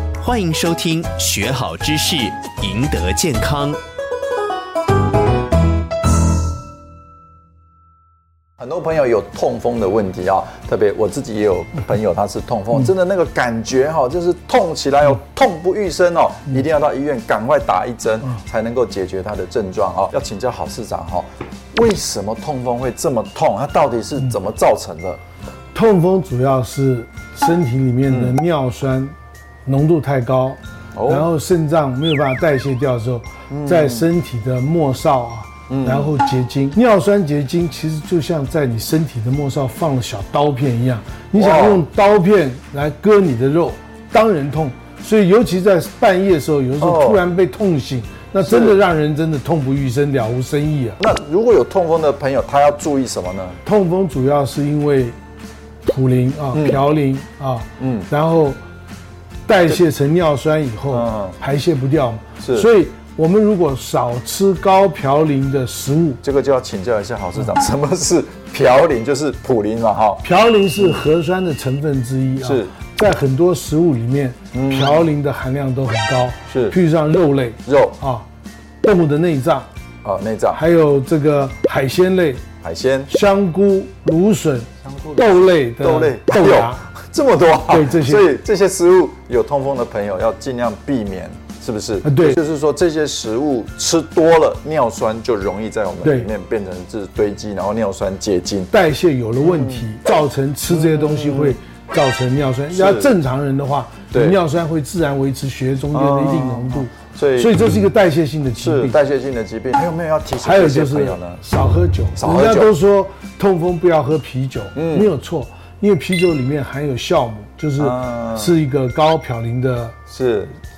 欢迎收听，学好知识，赢得健康。很多朋友有痛风的问题啊、特别我自己也有朋友他是痛风，真的那个感觉哈、就是痛起来哦，痛不欲生哦，一定要到医院赶快打一针，才能够解决他的症状哦。要请教郝市长哈、为什么痛风会这么痛？它到底是怎么造成的？痛风主要是身体里面的尿酸浓度太高，哦然后肾脏没有办法代谢掉的时候，在身体的末梢啊，嗯然后结晶。尿酸结晶其实就像在你身体的末梢放了小刀片一样，你哇想用刀片来割你的肉，当然痛。所以尤其在半夜的时候，有的时哦候突然被痛醒，那真的让人真的痛不欲生，了无生意啊。那如果有痛风的朋友，他要注意什么呢？痛风主要是因为普林啊、嘌呤啊，嗯嗯，然后代谢成尿酸以后嗯排泄不掉嘛，是所以我们如果少吃高嘌呤的食物，这个就要请教一下郝市长，什么是嘌呤？就是普林嘛哈、嘌呤是核酸的成分之一啊，是嗯在很多食物里面，嘌呤的含量都很高，是譬如像肉类肉啊、动物的内脏，啊、内脏、还有这个海鲜类、海鲜、香菇、芦笋、豆类的豆类、嗯豆芽。这么多、啊，对这些所以这些食物有痛风的朋友要尽量避免，是不是？啊对就是说这些食物吃多了，尿酸就容易在我对们里面变成是堆积，然后尿酸结晶。代谢有了问题，嗯造成吃这些东西会造成尿酸。要正常人的话，你对嗯尿酸会自然维持血液中间的一定浓度，所以所以这是一个代谢性的疾是病。代谢性的疾病，还有没有要提醒嗯还有这就些是朋友呢？少喝酒，少喝酒嗯人家都说痛风不要喝啤酒，没有错，因为啤酒里面含有酵母，就是啊是一个高嘌呤的是